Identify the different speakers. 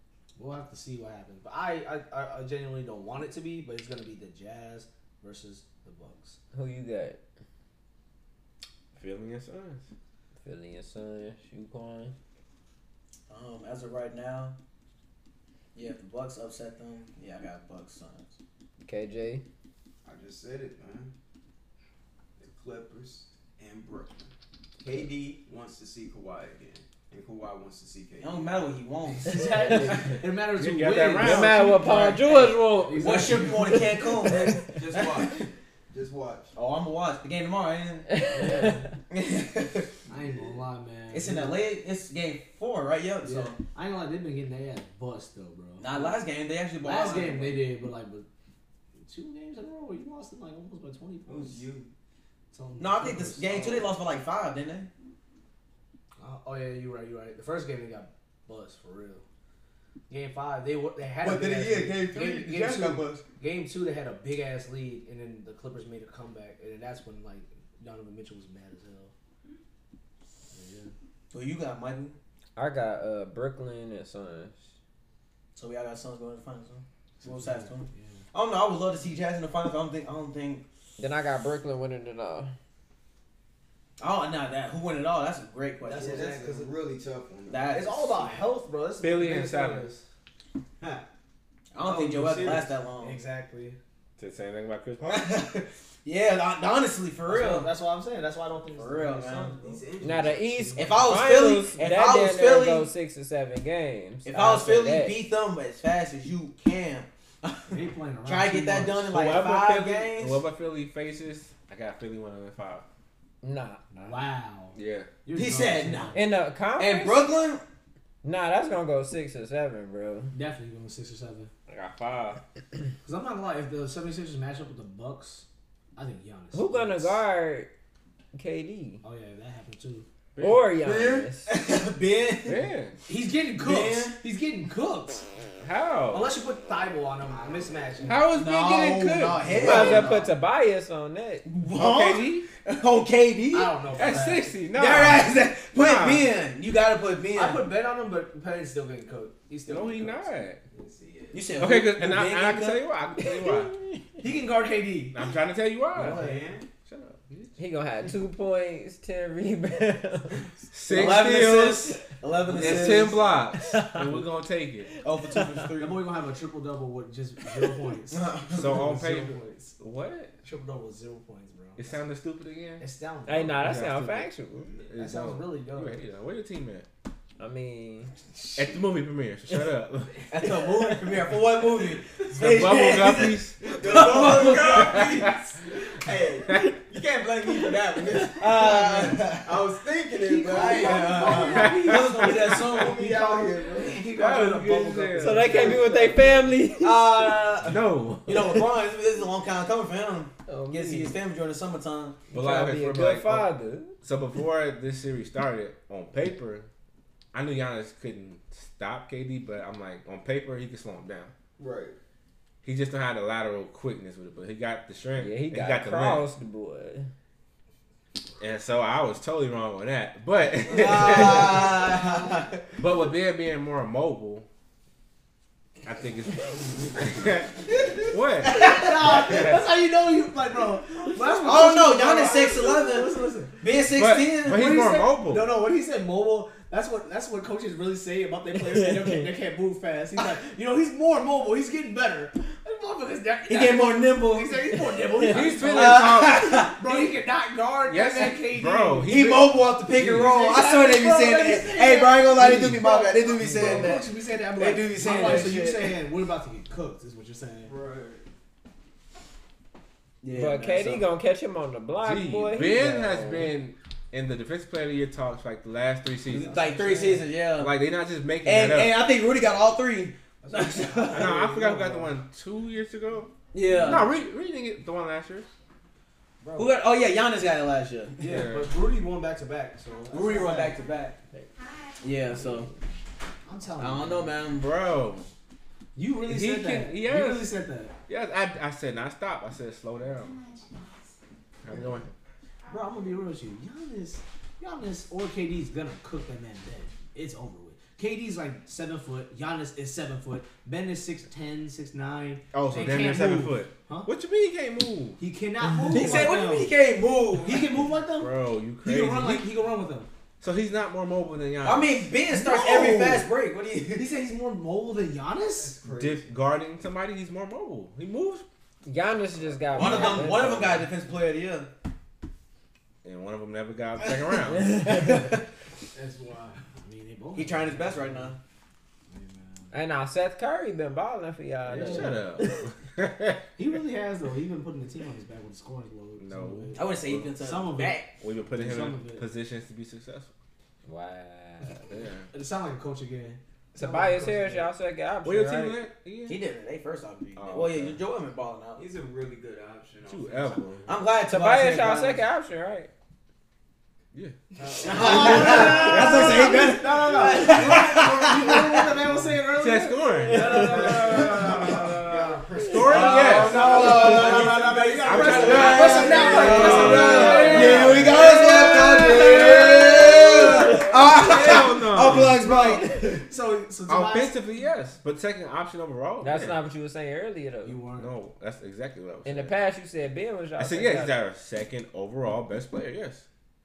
Speaker 1: We'll have to see what happens. But I, I, I- I genuinely don't want it to be, but it's gonna be the Jazz versus the Bucks.
Speaker 2: Who you got?
Speaker 3: Feeling his sons.
Speaker 2: Philly and Son, shoe coin.
Speaker 4: Um, as of right now, yeah, if the Bucks upset them, yeah, I got Bucks Suns.
Speaker 2: KJ.
Speaker 5: I just said it, man. The Clippers and Brooklyn. KD wants to see Kawhi again, and Kawhi wants to see
Speaker 4: It
Speaker 5: KD.
Speaker 4: don't matter what he wants.
Speaker 1: it matters who
Speaker 3: You got
Speaker 1: wins.
Speaker 3: that
Speaker 2: No
Speaker 3: right.
Speaker 2: matter what Paul George want.
Speaker 4: What's your point in Cancun? man?
Speaker 5: Just watch. just watch.
Speaker 4: Oh, I'm gonna watch the game tomorrow. Ain't it?
Speaker 1: I ain't gonna lie, man.
Speaker 4: it's in LA. It's game four, right? Yep.
Speaker 1: Yeah.
Speaker 4: So
Speaker 1: I ain't gonna lie, they've been getting their ass bust though, bro.
Speaker 4: not last game. They actually bought
Speaker 1: Last game they did, but like, but two games in a row, where you lost it like almost by twenty points.
Speaker 5: Who's you?
Speaker 1: Tell 'em
Speaker 4: No, I
Speaker 1: the
Speaker 4: think this
Speaker 1: Clippers.
Speaker 4: game two they lost by like five, didn't they?
Speaker 1: Oh, oh, yeah, you're right. You're right. The first game they got bust for real. Game five, they were they had a big ass lead. game, game two,
Speaker 5: bust.
Speaker 1: game two, they had a big ass lead, and then the Clippers made a comeback, and then that's when like Donovan Mitchell was mad as hell. Yeah.
Speaker 4: Well, you got Michael.
Speaker 2: I got uh Brooklyn and Suns.
Speaker 4: So we all got Suns going to the finals. Huh? So what's that, Tony? I don't know. I would love to see Jazz in the finals. I don't think. I don't think.
Speaker 2: Then I got Brooklyn winning it all.
Speaker 4: Oh, not that. Who won it all? That's a great question.
Speaker 1: That's it.
Speaker 5: That's a really tough one.
Speaker 4: That
Speaker 1: It's all about health, bro. That's the
Speaker 3: Philly and
Speaker 1: biggest
Speaker 3: Silas.
Speaker 5: Huh.
Speaker 4: I don't think
Speaker 5: Oh, you
Speaker 4: Joel
Speaker 5: serious?
Speaker 4: lasts that
Speaker 1: thing.
Speaker 4: long.
Speaker 1: Exactly.
Speaker 3: To say anything about Chris Paul.
Speaker 4: yeah, hon- honestly, for
Speaker 1: That's what,
Speaker 4: real.
Speaker 1: that's what I'm saying. That's why I don't think it's
Speaker 4: For real,
Speaker 1: it's
Speaker 4: man.
Speaker 1: Suns, bro.
Speaker 5: These injuries.
Speaker 2: Now the East.
Speaker 4: If I was Philly- if
Speaker 2: that
Speaker 4: I was
Speaker 2: damn near
Speaker 4: Philly-
Speaker 2: go six or seven games.
Speaker 4: If I was
Speaker 2: I'd say
Speaker 4: Philly,
Speaker 2: that.
Speaker 4: beat them as fast as you can.
Speaker 1: They playing around
Speaker 4: Try to
Speaker 1: too
Speaker 4: get that
Speaker 1: much.
Speaker 4: done in like
Speaker 3: Whoever
Speaker 4: five
Speaker 3: Philly,
Speaker 4: games.
Speaker 3: whoever Philly faces, I got Philly winning in five.
Speaker 2: nah.
Speaker 1: Wow.
Speaker 3: Yeah.
Speaker 1: You're
Speaker 4: He
Speaker 1: dumb,
Speaker 4: said
Speaker 1: too.
Speaker 4: no.
Speaker 2: In the conference.
Speaker 4: And Brooklyn,
Speaker 2: Nah, that's gonna go six or seven, bro.
Speaker 1: Definitely going six or seven.
Speaker 3: I got five.
Speaker 1: Because I'm not gonna lie, if the 76ers match up with the Bucks, I think Giannis.
Speaker 2: Who gonna
Speaker 1: wins.
Speaker 2: guard KD
Speaker 1: Oh yeah, that happened too.
Speaker 2: or Giannis?
Speaker 4: Ben.
Speaker 3: Man,
Speaker 1: He's getting cooked.
Speaker 4: Man.
Speaker 1: He's getting cooked.
Speaker 3: how?
Speaker 1: Unless you put Thibault on him, I'm mismatching.
Speaker 3: How is
Speaker 4: No,
Speaker 3: no, getting
Speaker 4: no,
Speaker 3: cooked?
Speaker 4: hell
Speaker 2: You might as well
Speaker 4: no.
Speaker 2: put Tobias on that.
Speaker 3: Okay,
Speaker 4: Huh?
Speaker 3: G,
Speaker 4: On KD?
Speaker 1: I don't know. about
Speaker 3: That's
Speaker 1: that.
Speaker 3: sixty. No,
Speaker 4: Their ass- Put
Speaker 3: Nah.
Speaker 4: Ben. You gotta put Ben.
Speaker 1: I put Ben on him, but Payne's still getting cooked. He's still.
Speaker 3: no, he
Speaker 1: getting
Speaker 3: not.
Speaker 1: cooked.
Speaker 5: Let's see it.
Speaker 4: you said
Speaker 3: Okay,
Speaker 4: who?
Speaker 3: 'cause- and I,
Speaker 4: Ben
Speaker 3: and I can
Speaker 4: getting
Speaker 3: tell
Speaker 4: cooked?
Speaker 3: you why. I can tell you why.
Speaker 1: He can guard KD.
Speaker 3: I'm trying to tell you why.
Speaker 5: Man,
Speaker 3: Shut up.
Speaker 2: He gonna have two points, ten rebounds.
Speaker 3: Six
Speaker 4: 11
Speaker 3: steals
Speaker 4: assists. 11
Speaker 3: and
Speaker 4: assists.
Speaker 3: ten blocks, and we're gonna take it.
Speaker 4: Oh, for 2 for 3.
Speaker 1: That boy gonna have a triple double with just zero points.
Speaker 3: So on
Speaker 1: Zero
Speaker 3: paper,
Speaker 1: points.
Speaker 3: what?
Speaker 1: Triple double with zero points, bro.
Speaker 3: It sounded stupid again.
Speaker 1: It's down.
Speaker 2: hey, nah, that
Speaker 3: Yeah,
Speaker 2: sounds
Speaker 3: stupid.
Speaker 2: factual.
Speaker 1: That sounds really
Speaker 3: You
Speaker 1: dope.
Speaker 3: ain't, you know, Where your team at?
Speaker 2: I mean,
Speaker 3: At the movie premiere. So shut up.
Speaker 4: That's a movie premiere. For what movie? Oh,
Speaker 3: the bubble guppies.
Speaker 5: The bubble guppies. hey, you can't blame me for that one. It's- I was thinking it, but I ain't. Uh,
Speaker 4: That was gonna be that song.
Speaker 5: don't be out here, bro.
Speaker 3: That was good as
Speaker 2: so they can't be with their family.
Speaker 4: Uh,
Speaker 3: No.
Speaker 4: you know, LeBron, this- this is a long time coming for him.
Speaker 2: Oh,
Speaker 4: Get to see
Speaker 2: man.
Speaker 4: his family during the summertime.
Speaker 3: But
Speaker 2: Tryna
Speaker 3: like,
Speaker 2: be a
Speaker 3: for
Speaker 2: good
Speaker 3: like oh,
Speaker 2: father.
Speaker 3: so before this series started, on paper, I knew Giannis couldn't stop KD, but I'm like, on paper, he could slow him down.
Speaker 5: Right.
Speaker 3: He just don't have the lateral quickness with it, but he got the strength.
Speaker 2: Yeah, he
Speaker 3: and
Speaker 2: got,
Speaker 3: the length.
Speaker 2: crossed, boy.
Speaker 3: And so I was totally wrong on that. But
Speaker 4: Ah.
Speaker 3: but with Ben being more mobile, I think it's what.
Speaker 1: That's how you know you like, bro. Oh,
Speaker 4: I don't know. Giannis 6'11".
Speaker 1: Listen, listen.
Speaker 4: Being
Speaker 3: But,
Speaker 4: 6'10".
Speaker 3: but he's
Speaker 1: What he
Speaker 3: more
Speaker 1: said-
Speaker 3: mobile.
Speaker 1: No, no. What he said, mobile. That's what that's what coaches really say about their players. They, don't, they can't move fast. He's like, you know, he's more mobile. He's getting better. That motherfucker's not-
Speaker 4: He get more nimble.
Speaker 1: He said he's more nimble. He's, "Oh,
Speaker 3: He's
Speaker 1: not-
Speaker 3: feeling tall.
Speaker 1: bro. He cannot guard.
Speaker 3: Yes,
Speaker 1: Uh, that
Speaker 3: he-
Speaker 1: KD.
Speaker 3: bro.
Speaker 4: He mobile off the pick and roll. I saw they be saying that. Hey, bro, I ain't gonna lie, they do be my bad. They do be saying
Speaker 1: Bro,
Speaker 4: that.
Speaker 1: coaches be saying that. I'm
Speaker 4: They
Speaker 1: like,
Speaker 4: do be saying
Speaker 1: I'm like,
Speaker 4: that
Speaker 1: So you
Speaker 4: shit.
Speaker 1: saying we're about to get cooked? Is what you're saying?
Speaker 4: Yeah,
Speaker 2: but KD
Speaker 4: man, so-
Speaker 2: gonna catch him on the block,
Speaker 3: Gee,
Speaker 2: boy. He
Speaker 3: Ben
Speaker 2: gone.
Speaker 3: has been in the defensive player of the year talks like the last three seasons. Like, uh,
Speaker 4: like three seasons, yeah.
Speaker 3: they're not just making
Speaker 4: and
Speaker 3: it
Speaker 4: and
Speaker 3: up.
Speaker 4: I think Rudy got all three.
Speaker 3: I know, I forgot who got the one two years ago.
Speaker 4: yeah.
Speaker 3: No, Reed, Reed didn't get the one last year.
Speaker 1: Bro.
Speaker 4: Who got? Oh yeah, Giannis got it last year.
Speaker 1: Yeah,
Speaker 3: Yeah.
Speaker 1: but Rudy won back to back. So that's
Speaker 4: Rudy
Speaker 1: not
Speaker 4: run
Speaker 1: bad.
Speaker 4: back to back. Yeah, so
Speaker 1: I'm telling
Speaker 4: I
Speaker 1: you.
Speaker 4: don't know, man.
Speaker 3: Bro.
Speaker 1: You really
Speaker 3: He
Speaker 1: said
Speaker 3: can-
Speaker 1: that.
Speaker 3: yes.
Speaker 1: You really said that.
Speaker 3: Yeah, I, I said not stop. I said slow down. I'm going.
Speaker 1: Bro, I'm gonna be real with you. Giannis, Giannis or KD's gonna cook that man dead. It's over with. KD's like seven foot. Giannis is seven foot. Ben is 6'10", 6'9".
Speaker 3: Oh, so
Speaker 1: They
Speaker 3: damn near
Speaker 1: can't
Speaker 3: seven
Speaker 1: move.
Speaker 3: foot.
Speaker 1: Huh?
Speaker 3: What you mean he can't move?
Speaker 1: He cannot move.
Speaker 4: He
Speaker 1: like
Speaker 4: said, "What do you mean he
Speaker 1: them.
Speaker 4: can't move?"
Speaker 1: He can move like them.
Speaker 3: Bro, you
Speaker 1: He
Speaker 3: crazy.
Speaker 1: can run like he can run with them.
Speaker 3: so he's not more mobile than Giannis.
Speaker 4: I mean, Ben starts every fast break. What do
Speaker 1: He
Speaker 4: you?
Speaker 1: said he's more mobile than Giannis.
Speaker 3: Dif- guarding somebody, he's more mobile. He moves,
Speaker 2: Giannis just got
Speaker 4: One of
Speaker 2: more
Speaker 4: them, one of them got defensive player of the year.
Speaker 3: and one of them never got second round.
Speaker 5: That's why.
Speaker 1: I mean, they both.
Speaker 4: He trying his best right now.
Speaker 2: And now Seth Curry been balling for y'all.
Speaker 1: Yeah.
Speaker 2: though.
Speaker 3: Shut up.
Speaker 1: He really has though. He's been putting the team on his back with the scoring load.
Speaker 3: No.
Speaker 1: Some of it.
Speaker 4: I wouldn't say he's been
Speaker 1: Some
Speaker 4: some
Speaker 1: of it.
Speaker 4: back.
Speaker 3: We've been putting him
Speaker 1: Some
Speaker 3: in
Speaker 1: of it.
Speaker 3: positions to be successful.
Speaker 2: Wow.
Speaker 3: Yeah.
Speaker 1: It sounds like a coach again.
Speaker 2: Tobias Harris, y'all second option.
Speaker 3: What your
Speaker 2: right?
Speaker 3: team at? Yeah.
Speaker 4: He did. They first off.
Speaker 3: Oh,
Speaker 4: well,
Speaker 3: okay.
Speaker 4: yeah, Joel been balling out.
Speaker 5: He's a really good option.
Speaker 3: Two
Speaker 5: offensively.
Speaker 3: ever.
Speaker 4: I'm
Speaker 2: Tobias,
Speaker 4: glad Tobias.
Speaker 2: y'all
Speaker 4: Harris-
Speaker 2: second option, right?
Speaker 4: That's what I'm saying. He
Speaker 1: No, no, no. You remember what the man was saying earlier?
Speaker 3: Said scoring.
Speaker 5: Story?
Speaker 3: Scoring, yes. I'm trying to-
Speaker 4: Yeah, we got us left
Speaker 3: Hell no.
Speaker 4: All blocks right.
Speaker 1: So, so
Speaker 4: Oh,
Speaker 1: Tobias,
Speaker 3: Offensively, yes, but second option overall.
Speaker 2: That's
Speaker 3: yeah.
Speaker 2: not what you were saying earlier, though.
Speaker 1: you weren't.
Speaker 3: No, that's exactly what I was.
Speaker 2: In the
Speaker 3: saying.
Speaker 2: past, you said Ben was y'all.
Speaker 3: I said,
Speaker 2: second
Speaker 3: yeah, he's
Speaker 2: option.
Speaker 3: our second overall best player. Yes,